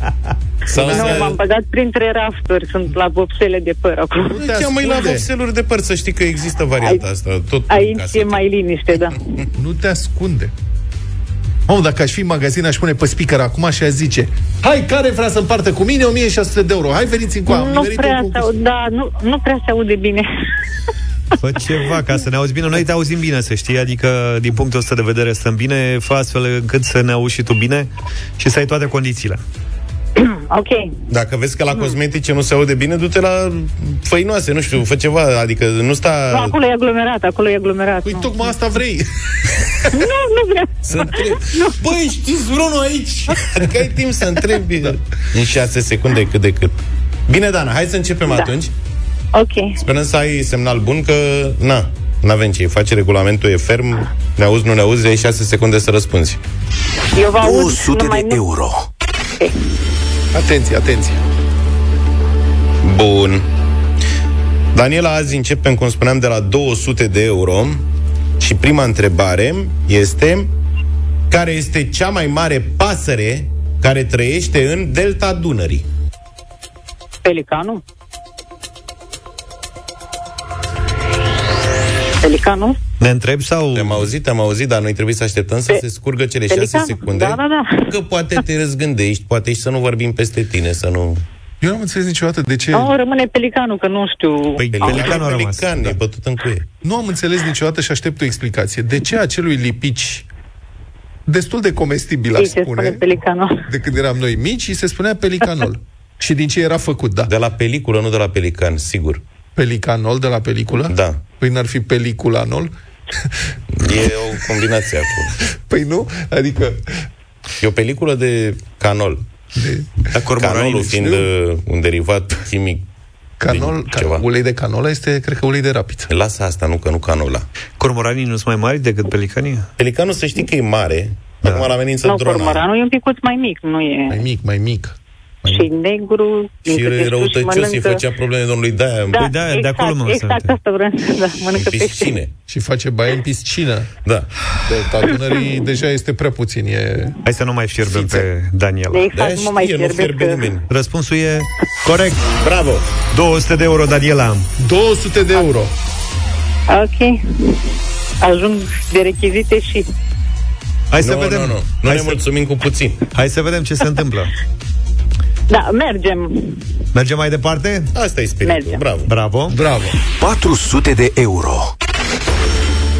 Sau Nu, să... m-am băgat printre rafturi, sunt la vopsele de păr acum. Nu te Cheamă-i la ascunde. vopseluri de păr, să știi că există varianta asta. Tot în Aici casă. e mai liniște, da. Nu te ascunde. Mamă, dacă aș fi în magazin, aș pune pe speaker acum și aș zice Hai, care vrea să împartă cu mine 1600 de euro? Hai, veniți în coa, nu prea se aud, da, nu, nu prea se aude bine. Fă ceva ca să ne auzi bine. Noi te auzim bine, să știi. Adică, din punctul ăsta de vedere, stăm bine. Fă astfel încât să ne auzi și tu bine și să ai toate condițiile. ok. Dacă vezi că la cosmetice nu se aude bine, du-te la făinoase, nu știu, fă ceva, adică nu sta... Nu, acolo e aglomerat, acolo e aglomerat. Păi nu. tocmai asta vrei. nu, nu vreau. Să întreb. Băi, știți vreunul aici? Adică ai timp să întrebi Da. în 6 secunde cât de cât. Bine, Dana, hai să începem Da. atunci. Ok. Sperăm să ai semnal bun că, na, n-avem ce face, regulamentul e ferm, ne auzi, nu ne auzi, ai 6 secunde să răspunzi. Eu vă aud 200 numai de nu- euro. Atenție, atenție. Bun. Daniela, azi începem, cum spuneam, de la 200 de euro și prima întrebare este care este cea mai mare pasăre care trăiește în delta Dunării? Pelicanul? Pelicanul? Ne întrebi sau... Te-am auzit, te-am auzit, dar noi trebuie să așteptăm să Pe- se scurgă cele Pelican? 6 secunde. Da, da, da. Că poate te răzgândești, poate și să nu vorbim peste tine, să nu... Eu nu am înțeles niciodată de ce... Nu, rămâne pelicanul, că nu știu. Păi, Am- pelicanul a rămas. Pelican, e bătut în cuie. Nu am înțeles niciodată și aștept o explicație. De ce acelui lipici destul de comestibil, aș Îi se spune, spune pelicanul. de când eram noi mici, îi se spunea pelicanol. și din ce era făcut, da. De la peliculă, nu de la pelican, sigur. Pelicanol de la peliculă? Da. Păi n-ar fi peliculanol? E o combinație acolo. Păi nu? Adică... E o peliculă de canol. De Dar cormoranii Canolul nu fiind știu. uh, un derivat chimic. canol, din ca, ceva. ulei de canola este, cred că ulei de rapiță. Lasă asta, nu că nu canola. Cormoranii nu sunt mai mari decât pelicanii? Pelicanul să știi că e mare. Da. Acum la amenință Nu, drona. cormoranul e un picuț mai mic, nu e... Mai mic, mai mic. Și negru, din Și câte știu, răutăcios îi mănâncă- făcea probleme domnului Daia Da, Păi da, de exact, acolo mă exact lăsate. asta vreau să da, în mănâncă pește. piscine. Și face baie în piscină. Da. Delta Dunării deja este prea puțin. E... Hai să nu mai fierbem Fițe. pe Daniela. De-aia Exact, nu mă mai știe, nu fierbesc fierbe că... nimeni. Răspunsul e corect. Bravo! 200 de euro, Daniela. 200 de euro. Ok. Ajung de rechizite și... Hai să nu, vedem. nu, nu. Nu Hai ne să, mulțumim cu puțin. hai să vedem ce se întâmplă. Da, mergem. Mergem mai departe? Asta e spiritul. Mergem. Bravo. Bravo. Bravo. 400 de euro.